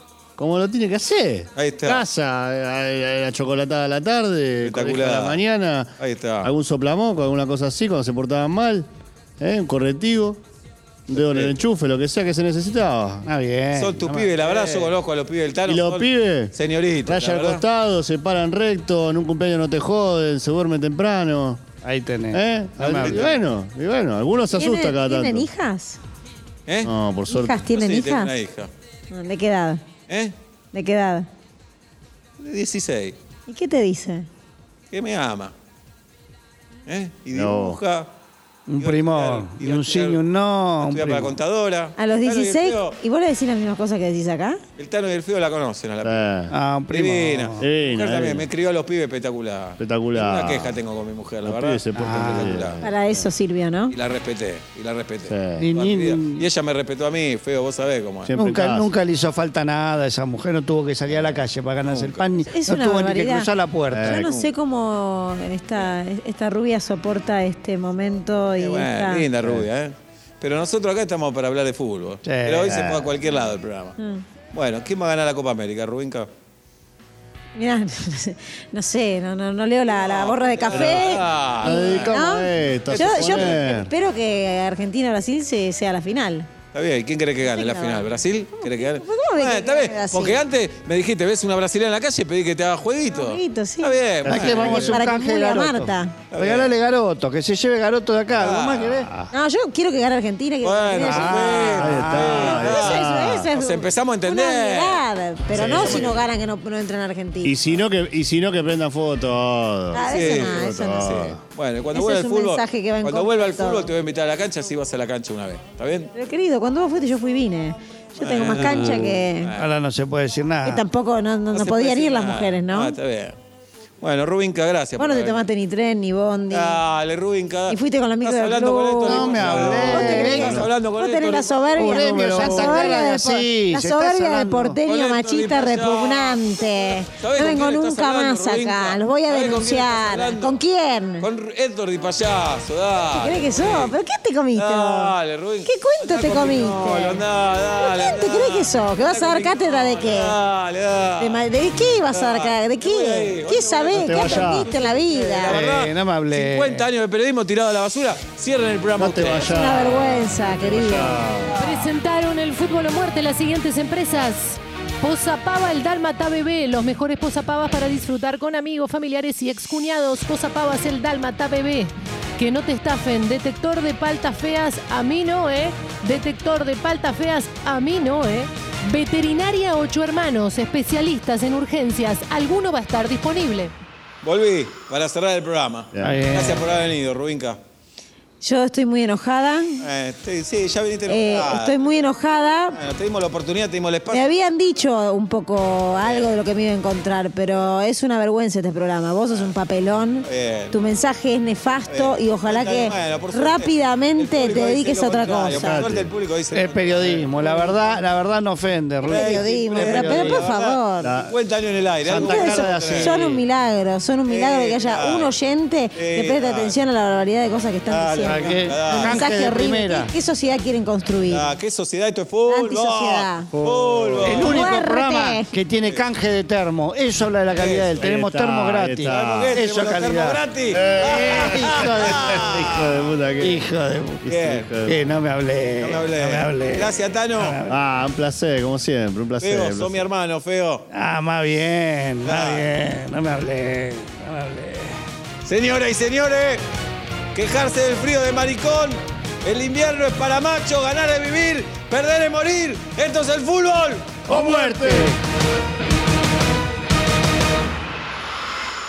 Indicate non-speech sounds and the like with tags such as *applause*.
Como lo tiene que hacer. Ahí está. Casa, a- a- a la chocolatada a la tarde, Espectacular. colegio a la mañana. Ahí está. Algún soplamoco, alguna cosa así, cuando se portaban mal. ¿eh? Un correctivo. Un dedo en el enchufe, lo que sea que se necesitaba. Ah, bien. Son tus No me- pibes, la verdad, yo conozco a los pibes del Tano. Y los son pibes, Señoritas. la raya al verdad. costado, se paran recto, en un cumpleaños no te joden, se duermen temprano. Ahí tenés. ¿eh? No me y hablé. bueno, y bueno, algunos se ¿Tienen, asustan cada tanto. ¿tienen hijas? ¿Eh? No, por suerte. ¿Hijas tienen Yo sí, tengo hijas? una hija. Ah, ¿De qué edad? ¿Eh? ¿De qué edad? De 16. ¿Y qué te dice? Que me ama. ¿Eh? Y No. dibuja Un Iba a primor. estudiar- Y iba a un sí estudiar- y un no. un Estudia para primor. contadora. A los El Tano y el 16, Feo- ¿y vos le decís las mismas cosas que decís acá? El Tano y el Feo la conocen a la piba. Eh, Ah, un primor. Divina. Divina, Mujer también, divina. Me crió a los pibes espectacular. Espectacular. Una queja tengo con mi mujer, la Los verdad. pibes se portan Ah, bien. Para eso sirvió, ¿no? Y la respeté, y la respeté. sí. Ni- Toda ni- mi vida. Y ella me respetó a mí, feo, vos sabés cómo es. Siempre en Nunca, casa. nunca le hizo falta nada a esa mujer, no tuvo que salir a la calle para ganarse el pan, ni, Es no una tuvo ni que barbaridad. cruzar la puerta. Yo Eh, no sé cómo esta, esta rubia soporta este momento y Eh, bueno, esta- linda rubia, ¿eh? Pero nosotros acá estamos para hablar de fútbol. Pero hoy se fue a cualquier lado el programa. Mm. Bueno, ¿quién va a ganar la Copa América, Rubinca? Mirá, *laughs* no sé, no, sé, no, no- no leo la, la borra de café. Ah, La dedicamos ¿no? a esta, yo, se yo pone. espero que Argentina-Brasil se- sea la final. Está bien, ¿quién cree que gane la final? ¿Brasil? ¿Cree que gane? ¿Cómo que Ah, está gane bien, Brasil? porque antes me dijiste, ves una brasileña en la calle, pedí que te haga jueguito. Jueguito, sí. Está bien. ¿Para qué vamos a hacer un Para que canje de mule a Garoto? Marta. Regálale Garoto, que se lleve Garoto de acá. ¿Algo más querés? Ah. No, yo quiero que gane Argentina. quiero que Bueno, Argentina llegue. ahí está, ahí Ah, Eso, está. eso, eso es ah. Nos empezamos a entender. una unidad, pero Sí, no porque- si no ganan que no, no entran a Argentina. Y si no que, y si no que prendan fuego todo. Ah, eso no, Sí, eso no. sí. Bueno, cuando Ese vuelva es el un fútbol, mensaje que va en cuando contra vuelva de el fútbol todo. te voy a invitar a la cancha, si vas a la cancha una vez, ¿está bien? Pero querido, cuando vos fuiste yo fui y vine. Yo tengo más cancha que, Ahora no se puede decir que nada. tampoco no, Ah. no- no se podían puede ir las decir nada. mujeres, ¿no? Ah, está bien. Bueno, Rubinca, gracias. Vos no por te haber tomaste ni tren, ni bondi. venido. Dale, Rubinca. Y fuiste con la micro Ah, Estás del hablando con club. esto, No me hablé. Vos te crees que Vos estás hablando con Vos tenés la esto. soberbia. Uremio, la Santa soberbia, Clara, de, por- sí, la se está soberbia de hablando. Con porteño esto machista limpia ya. repugnante. ¿Sabés No con vengo quién estás nunca hablando, más Rubinca? acá. Los voy a ¿Sabés con quién estás denunciar. hablando? ¿Con quién? Con Héctor Di Payaso, ¿Qué dale. crees que sos? ¿Pero qué te comiste vos? Dale, Rubín. ¿Qué cuento Andá te con comiste? Piñolo, andá, dale, ¿Pero quién te andá. crees que sos? ¿Que vas Andá a dar con cátedra de Piñolo, qué? Dale, dale. ¿De, ma- de qué vas a dar cara? ¿De Voy ahí, qué? hoy ¿Qué me voy, sabés? no te ¿Qué vayas. aprendiste en la La vida? verdad, Eh, no me hablé. 50 años de periodismo tirado a la basura. Cierren el programa No te ustedes. vayas. Una vergüenza, querido. Presentaron el fútbol o muerte las siguientes empresas. Posapava el Dálmata Bebé, los mejores posapavas para disfrutar con amigos, familiares y excuñados. Posapavas el Dálmata Bebé. Que no te estafen. Detector de paltas feas, a mí no, ¿eh? Detector de paltas feas, a mí no, ¿eh? Veterinaria Ocho Hermanos, especialistas en urgencias. Alguno va a estar disponible. Volví para cerrar el programa. Bien. Está bien. Gracias por haber venido, Rubinka. Yo estoy muy enojada. Eh, te- sí, ya viniste Eh, enojada. estoy muy enojada. Bueno, te dimos la oportunidad, te dimos el Me espacio. habían dicho un poco algo de lo que me iba a encontrar, pero es una vergüenza este programa. Vos sos un papelón, Bien. tu mensaje es nefasto Bien. y ojalá que Bueno, por suerte, el rápidamente público te dice dediques lo a otra contrario. Por cosa. suerte el público dice lo Es periodismo, la verdad, la verdad no ofende. Rubén. contrario. Periodismo, Es pero- pero periodismo, por ¿verdad? favor. La- 50 años en el aire. algo Santa que Ustedes Clara no de se puede Asís. creer. son, son un milagro, son un milagro Eh, que haya dale. un oyente Eh, que preste dale. atención a la barbaridad de cosas que Dale, están ¿Para Dale. qué? diciendo. Un Canje de mensaje horrible. primera. ¿Qué, qué sociedad quieren construir? Ah, ¿Qué sociedad esto es fútbol? Antisociedad. Fútbol. El único Fuerte. programa que tiene canje de termo. Eso habla de la calidad del. Ahí Tenemos está, termo ahí gratis. está. ¿Qué? Ah, Eso es ¿Tenemos los termos calidad. gratis? Ah, Eh, *laughs* hijo *laughs* Hijo de de puta que. Hijo de puta. Bien. Hijo de- Eh, no me hablé. No me hablé. Gracias, Tano. Ah, un placer, como siempre, un placer. Feo, un sos mi placer. hermano, feo. Ah, más bien, más Ah. bien. No me hablé. No me hablé. Señoras y señores, quejarse del frío de maricón. El invierno es para macho, ganar es vivir, perder es morir. Esto es el fútbol. ¡O muerte!